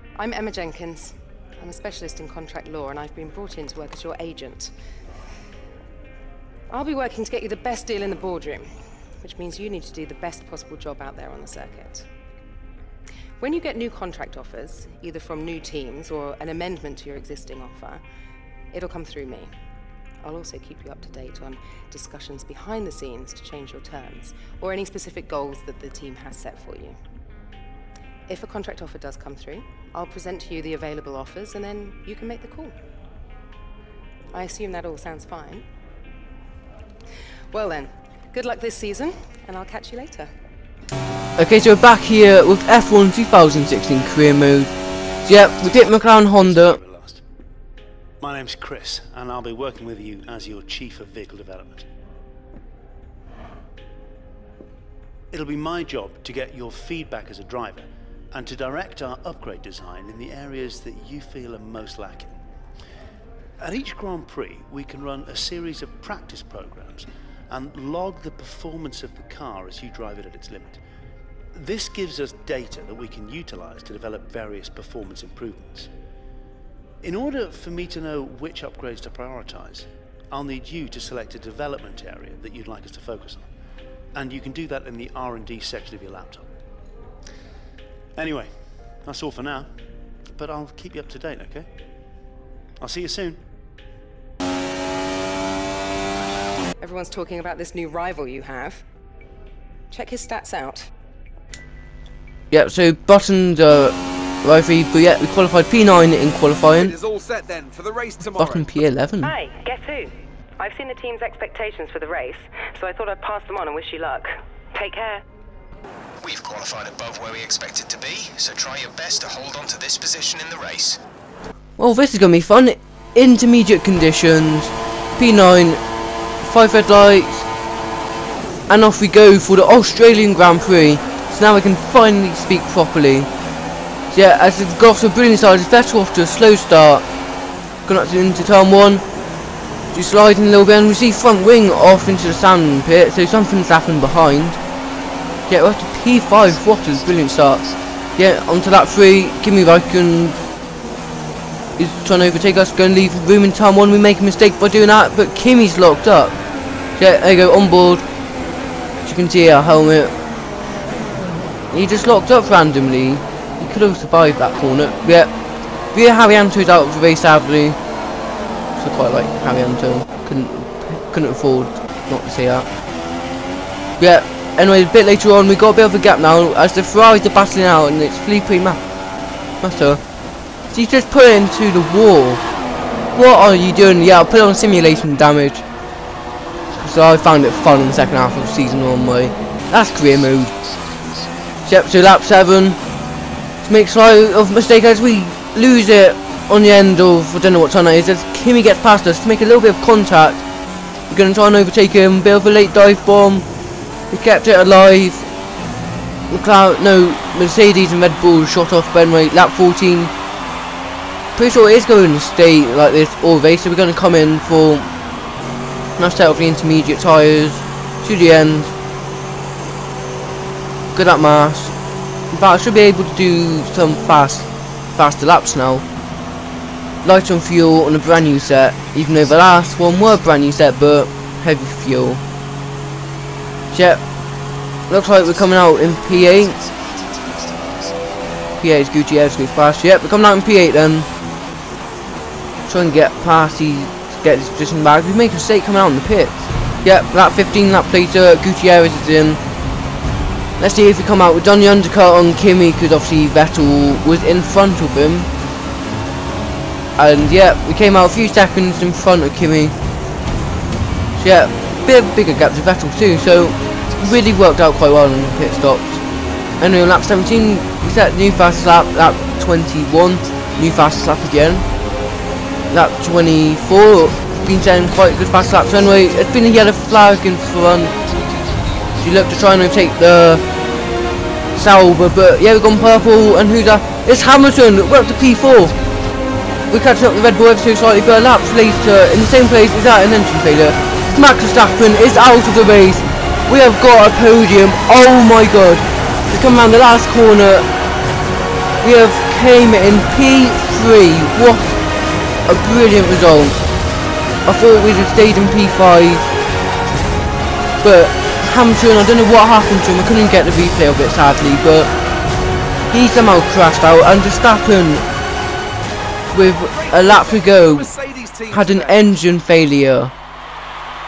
I'm Emma Jenkins. I'm a specialist in contract law and I've been brought in to work as your agent. I'll be working to get you the best deal in the boardroom, which means you need to do the best possible job out there on the circuit. When you get new contract offers, either from new teams or an amendment to your existing offer, it'll come through me. I'll also keep you up to date on discussions behind the scenes to change your terms, or any specific goals that the team has set for you. If a contract offer does come through, I'll present to you the available offers and then you can make the call. I assume that all sounds fine. Well then, good luck this season, and I'll catch you later. Okay, so we're back here with F1 2016 career mode. So, yeah, we did McLaren Honda. My name's Chris, and I'll be working with you as your Chief of Vehicle Development. It'll be my job to get your feedback as a driver and to direct our upgrade design in the areas that you feel are most lacking. At each Grand Prix, we can run a series of practice programs and log the performance of the car as you drive it at its limit. This gives us data that we can utilize to develop various performance improvements. In order for me to know which upgrades to prioritize, I'll need you to select a development area that you'd like us to focus on. And you can do that in the R&D section of your laptop. Anyway, that's all for now. But I'll keep you up to date, okay? I'll see you soon. Everyone's talking about this new rival you have. Check his stats out. Yep, so Button's uh, rivalry, but yeah, we qualified P9 in qualifying. It is all set then for the race tomorrow. Button P11. Hi, guess who? I've seen the team's expectations for the race, so I thought I'd pass them on and wish you luck. Take care. We've qualified above where we expected to be, so try your best to hold on to this position in the race. Well, this is going to be fun. Intermediate conditions, P9, 5 red lights, and off we go for the Australian Grand Prix. So now we can finally speak properly. So yeah, as the Goths are brilliant side, it's better off to a slow start. Going up into turn 1, just sliding a little bit and we see front wing off into the sand pit, so something's happened behind. Yeah, we're up to P5, what a brilliant start. Yeah, onto that 3, Kimi Raikkonen is trying to overtake us, going to leave room in turn 1, we make a mistake by doing that, but Kimi's locked up. Yeah, there you go, on board. As you can see our helmet. He just locked up randomly. He could have survived that corner. Yeah. Via Yeah, Haryanto's out of the race sadly. So quite like Haryanto. Couldn't couldn't afford not to see that. Yeah. Anyway, a bit later on we got a bit of a gap now as the Ferraris are battling out and it's Felipe Ma Massa. He's just put it into the wall. What are you doing? Yeah, I'll put on simulation damage. So I found it fun in the second half of season one. That's career mode. Yep, to lap 7. To make slight of mistake as we lose it on the end of, I don't know what time that is, as Kimi gets past us to make a little bit of contact. We're going to try and overtake him, bit of a late dive bomb. We kept it alive. McLaren, no, Mercedes and Red Bull shot off Benway, lap 14. Pretty sure it is going to stay like this all race, so we're going to come in for nice set of the intermediate tyres to the end. Good at mass. In fact, I should be able to do some fast, faster laps now. Light on fuel on a brand new set, even though the last one were brand new set, but heavy fuel. Yep. Looks like we're coming out in P8. P8 is Gutierrez goes fast. Yep, we're coming out in P8 then. Try and get past these, get this position back. We make a mistake coming out in the pits. Yep, lap 15, lap later, Gutierrez is in. Let's see if we come out. We've done the undercut on Kimi because obviously Vettel was in front of him. And yeah, we came out a few seconds in front of Kimi. So yeah, bit bigger gap to Vettel too, so really worked out quite well in the pit stops. Anyway, lap 17, we set new fast lap, lap 21, new fast lap again. Lap 24, been setting quite good fast laps. Anyway, it's been a yellow flag in front. She looked to try and overtake the Sauber, but yeah, we've gone purple, and who's that? It's Hamilton, we're up to P4. We're catching up the Red Bull ever so slightly, but laps later, in the same place, is that an engine failure? Max Verstappen is out of the race. We have got a podium. Oh my god. We come around the last corner. We have came in P3. What a brilliant result. I thought we'd have stayed in P5. But Hamilton, I don't know what happened to him. I couldn't get the replay of it sadly, but he somehow crashed out and Verstappen with a lap to go had an engine failure.